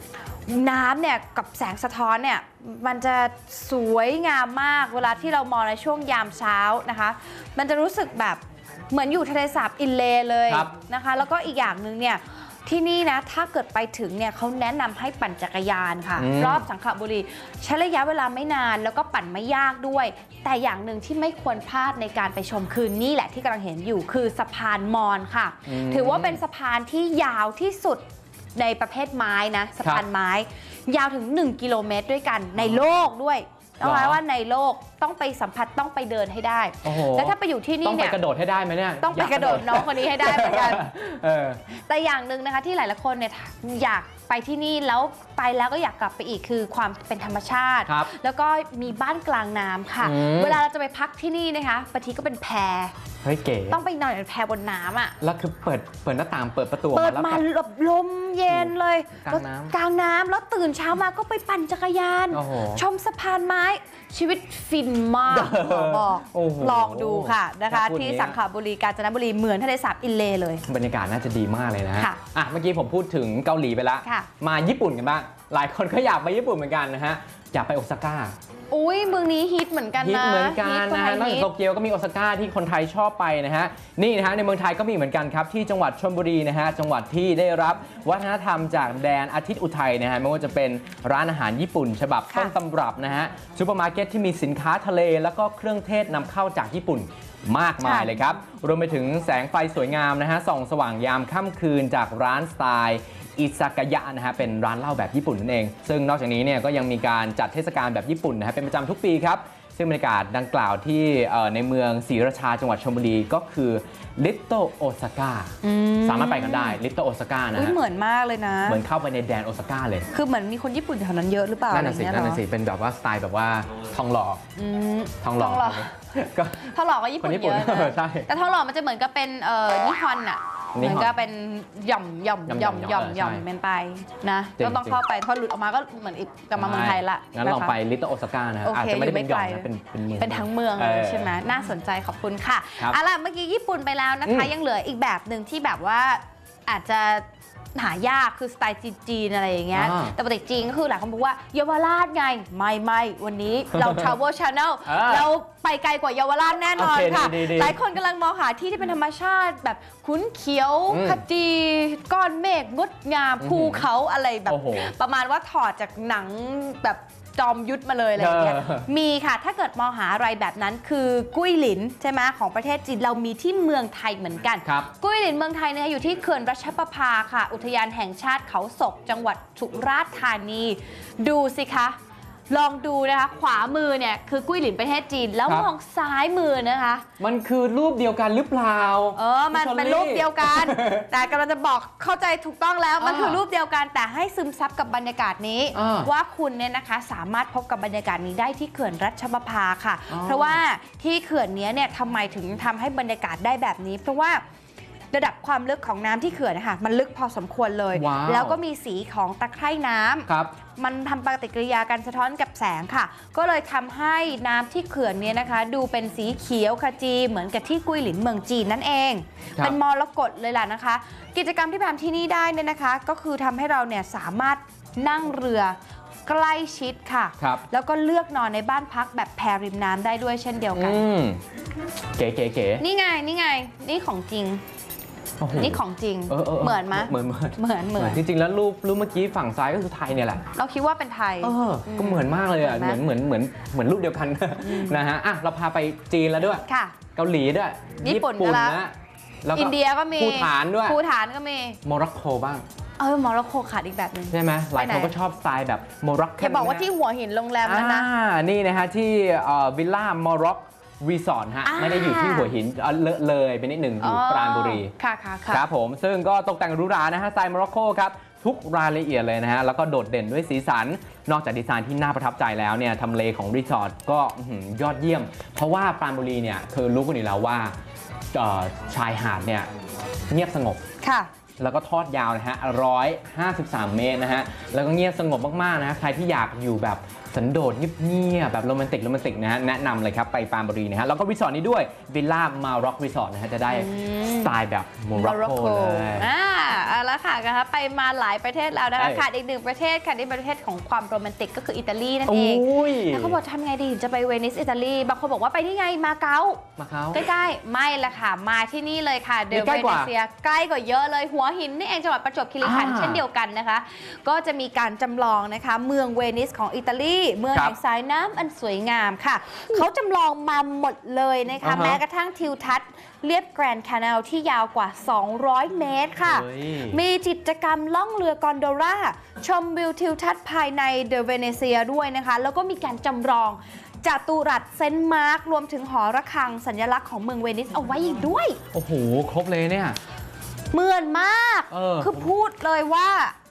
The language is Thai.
น้ำเนี่ยกับแสงสะท้อนเนี่ยมันจะสวยงามมาก เวลาที่เรามองในช่วงยามเช้านะคะ มันจะรู้สึกแบบเหมือนอยู่ทะเลสาบอินเลย์เลยครับนะคะ แล้วก็อีกอย่างหนึ่งเนี่ย ที่นี่นะถ้าเกิดไปถึงเนี่ยเขาแนะนำให้ปั่นจักรยานค่ะ อืม รอบสังขบุรี ใช้ระยะเวลาไม่นานแล้วก็ปั่นไม่ยากด้วย แต่อย่างหนึ่งที่ไม่ควรพลาดในการไปชมคืนนี่แหละที่กำลังเห็นอยู่คือสะพานมอญค่ะอืมถือว่าเป็นสะพานที่ยาวที่สุดในประเภทไม้นะสะพานไม้ ยาวถึง 1 กิโลเมตรด้วยกันในโลกด้วย ต้องหรอหมายว่าในโลกต้องไปสัมผัสต้องไปเดินให้ได้ โอ้โห แล้วถ้าไปอยู่ที่ต้นี่องไปเนี่ย กระโดดให้ได้ไหมเนี่ยต้องไปยากระโดดน้องคนนี้ให้ได้เหมือนกัน เออ แต่อย่างหนึ่งนะคะที่หลายๆคนเนี่ยอยากไปที่นี่แล้วไปแล้วก็อยากกลับไปอีกคือความเป็นธรรมชาติ ครับแล้วก็มีบ้านกลางน้ำค่ะ อืมเวลาเราจะไปพักที่นี่นะคะบางทีก็เป็นแพเฮ้ยเก๋ ต้องไปนอนในแพบนน้ำอะ แล้วคือเปิดเปิดหน้าต่างเปิดประตูออกเปิดแล้วมาแบบแบบลมเย็นเลยกลางน้ำแล้วกลางน้ำแล้วตื่นเช้ามาก็ไปปั่นจักรยานโอ้โหชมสะพานไม้ชีวิตฟินมากขอบอกโอ้โหลองดูค่ะนะคะแค่พูดที่อย่างเงี้ยสังขบุรีกาญจนบุรีเหมือนทะเลสาบอินเลย์เลย บรรยากาศน่าจะดีมากเลยนะฮะค่ะอะเมื่อกี้ผมพูดถึงเกาหลีไปแล้วค่ะมาญี่ปุ่นกันบ้างหลายคนก็อยากไปญี่ปุ่นเหมือนกันนะฮะ อยากไปโอซาก้าอุ้ยเมืองนี้ฮิตเหมือนกันฮิตนะเหมือนกันฮิตนะฮะนอกฮิจากตโตเกียวก็มีโอซาก้าที่คนไทยชอบไปนะฮะนี่นะฮะในเมืองไทยก็มีเหมือนกันครับที่จังหวัดชลบุรีนะฮะจังหวัดที่ได้รับวัฒนธรรมจากแดนอาทิตย์อุทัยนะฮะไม่ว่าจะเป็นร้านอาหารญี่ปุ่น ฉบับค่ะต้นตำรับนะฮะซูเปอร์มาร์เก็ตที่มีสินค้าทะเล แล้วก็เครื่องเทศนำเข้าจากญี่ปุ่นมากมายเลยครับ รวมไปถึงแสงไฟสวยงามนะฮะส่องสว่างยามค่ำคืนจากร้านสไตล์ อิซากายะนะฮะเป็นร้านเหล้าแบบญี่ปุ่นนั่นเอง ซึ่งนอกจากนี้เนี่ยก็ยังมีการจัดเทศกาลแบบญี่ปุ่นนะฮะเป็นประจำทุกปีครับ ซึ่งบรรยากาศดังกล่าวที่เอ่อในเมืองศรีราชาจังหวัดชลบุรีก็คือลิตโตโอซาก้าสามารถไปกันได้ลิตโตโอซาก้านะอุ้ยฮะเหมือนมากเลยนะ เหมือนเข้าไปในแดนโอซาก้าเลย คือเหมือนมีคนญี่ปุ่นแถวนั้นเยอะหรือเปล่านั่นน่ะสิอะไรนั่นเงี้ยน่ะสิเหรอเป็นแบบว่าสไตล์แบบว่าทองหล่ออืมทองหล่อทองหล่อก็ทองหล่อก็ญี่ปุ่นคนญี่ปุ่เยนอะนะใช่แต่ทองหล่อมันจะเหมือนกับเป็นเอ่อนิฮอนอะ เหนิมืฮออนนกับเป็นหย่อมหย่อมหย่อมหย่อมหย่อมใช่เป็นไปนะจริงก็ต้องจริงเข้าไปพอหลุดออกมาก็เหมือนอีกกลับมาเมืองไทยละงั้นลองะคะไปลิตโตโอซาก้านะฮะโอเคอาจจะไม่ได้เป็นหย่อมอยู่ไม่ไกลนะเป็นเป็นเมืองเป็นทั้งเมืองเลยใช่ไหมน่าสนใจขอบคุณค่ะครับเอาล่ะเมื่อกี้ญี่ปุ่นไปแล้วนะคะอืมยังเหลืออีกแบบหนึ่งที่แบบว่าอาจจะ หายากคือสไตล์จีนๆอะไรอย่างเงี้ยอ่าแต่ปกติจีนก็คือหลายคนบอกว่าเยาวราชไง ไม่ไม่วันนี้เรา Travel Channel อ่าเราไปไกลกว่าเยาวราชแน่นอนโอเคค่ะ ดีดีดีหลายคนกำลังมองหาที่ที่เป็นธรรมชาติแบบคุ้นเขียวอืมขจี ก้อนเมฆงดงามอือหือภูเขาอะไรแบบ โอ้โห ประมาณว่าถอดจากหนังแบบ จอมยุทธมาเลยอะไรอย่างเงี้ยเออมีค่ะถ้าเกิดมองหาอะไรแบบนั้นคือกุ้ยหลินใช่ไหมของประเทศจีนเรามีที่เมืองไทยเหมือนกันครับกุ้ยหลินเมืองไทยเนี่ยอยู่ที่เขื่อนรัชประภาค่ะ อุทยานแห่งชาติเขาศกจังหวัดสุราษฎร์ธานี ดูสิคะ ลองดูนะคะ ขวามือเนี่ยคือกุ้ยหลินประเทศจีน แล้วครับ มองซ้ายมือนะคะ มันคือรูปเดียวกันหรือเปล่า เออ มันพี่ชลเป็นลี่รูปเดียวกัน แต่กำลังจะบอกเข้าใจถูกต้องแล้ว มันอ่าคือรูปเดียวกัน แต่ให้ซึมซับกับบรรยากาศนี้ อ่าว่าคุณเนี่ยนะคะสามารถพบกับบรรยากาศนี้ได้ที่เขื่อนรัชประภาค่ะ อ๋อเพราะว่าที่เขื่อนเนี้ยเนี่ยทำไมถึงทำให้บรรยากาศได้แบบนี้ เพราะว่า ระดับความลึกของน้ำที่เขื่อนนะคะมันลึกพอสมควรเลย ว้าว แล้วก็มีสีของตะไคร่น้ำ ครับ มันทำปฏิกิริยาการสะท้อนกับแสงค่ะ ก็เลยทำให้น้ำที่เขื่อนเนี้นะคะ ดูเป็นสีเขียวขจีเหมือนกับที่กุยหลินเมืองจีนนั่นเอง ครับ เป็นมรกตเลยล่ะนะคะ กิจกรรมที่ไปทำที่นี่ได้เนี่ยนะคะ ก็คือทำให้เราเนี่ยสามารถนั่งเรือใกล้ชิดค่ะ ครับ แล้วก็เลือกนอนในบ้านพักแบบแพริมน้ำได้ด้วยเช่นเดียวกัน อืม เก๋เก๋เก๋นี่ไงนี่ไงนี่ของจริง โอ้โห นี่ของจริงเออเออเหมือนไหมเหมือนเหมือนเหมือนเหมือน จริงๆแล้วรูปรูปเมื่อกี้ฝั่งซ้ายก็คือไทยเนี่ยแหละ เราคิดว่าเป็นไทย เออ ก็เหมือนมากเลยอะ เหเหมืมืออนนไหมเหมือนเหมือนเหมือนรูปเดียวกันนะฮะอะเราพาไปจีนแล้วด้วย ค่ะ เกาหลีด้วยญี่ปุ่นก็ละนะแล้วก็อินเดียก็มีภูฐานด้วยภูฐานก็มีโมร็อกโกบ้าง เออมอร็อกโกขาดอีกแบบหนึงใช่ไหมหลายไปไหคนนก็ชอบสไตล์แบบโมร็อกอย่าบอกว่าที่หัวหินโรงแรมนั้นนะอ่านี่นะฮะที่วิลล่ามอร็อก รีสอร์ทฮะ อ่า ไม่ได้อยู่ที่หัวหินเอ่อเลอะเลยไปนิดหนึ่งอยู่ปราณบุรี ค่ะค่ะค่ะ ครับผมซึ่งก็ตกแต่งหรูหรานะฮะสไตล์โมร็อกโกครับ ทุกรายละเอียดเลยนะฮะ แล้วก็โดดเด่นด้วยสีสัน นอกจากดีไซน์ที่น่าประทับใจแล้วเนี่ยทำเลของรีสอร์ทก็อื้อหือยอดเยี่ยม เพราะว่าปราณบุรีเนี่ยคือรู้กันอยู่แล้วว่าเอ่อชายหาดเนี่ยเงียบสงบ ค่ะ แล้วก็ทอดยาวนะฮะ153 เมตรนะฮะ แล้วก็เงียบสงบมาก ๆ นะฮะใครที่อยากอยู่แบบสันโดษเงียบๆแบบโรแมนติกโรแมนติกนะฮะแนะนำเลยครับไปปรานบุรีนะฮะแล้วก็รีสอร์ทนี้ด้วยวิลล่ามาร็อกรีสอร์ทนะฮะจะได้อืมสไตล์แบบโมร็อกโกเลยอ่าเอาละค่ะนะคะไปมาหลายประเทศแล้วนะคะเอ้ยขาดอีกหนึ่งประเทศค่ะที่เป็นประเทศของความโรแมนติกก็คืออิตาลีนั่นโอ้เองยแล้วเขาบอกทำไงดีถึงจะไปเวนิสอิตาลีบางคนบอกว่าไปที่ไงมาเก๊า มาเขา ใกล้ๆ ไม่ละค่ะ มาที่นี่เลยค่ะ เดนี่อะใกล้เวกเนว่าเซีย ใกล้กว่าเยอะเลย หัวหินนี่เองจังหวัดประจวบคีรีขันธ์อ่า เช่นเดียวกันนะคะ ก็จะมีการจำลองนะคะ เมืองเวนิสของอิตาลีเมืองครัแห่บงสายน้ำอันสวยงามค่ะ เขาจำลองมาหมดเลยนะคะ อ่าฮะแม้กระทั่งทิวทัศน์เลียบแกรนด์คานาลที่ยาวกว่า 200 เมตรค่ะ เฮ้ย มีกิจกรรมล่องเรือกอนโดราชมวิวทิวทัศน์ภายในเดอะเวเนเซียด้วยนะคะ แล้วก็มีการจำลองจัตุรัสเซนต์มาร์กรวมถึงหอระฆังสัญลักษณ์ของเมืองเวนิสเอาไว้อีกด้วย โอ้โห ครบเลยเนี่ย เหมือนมาก เออ คือพูดเลยว่า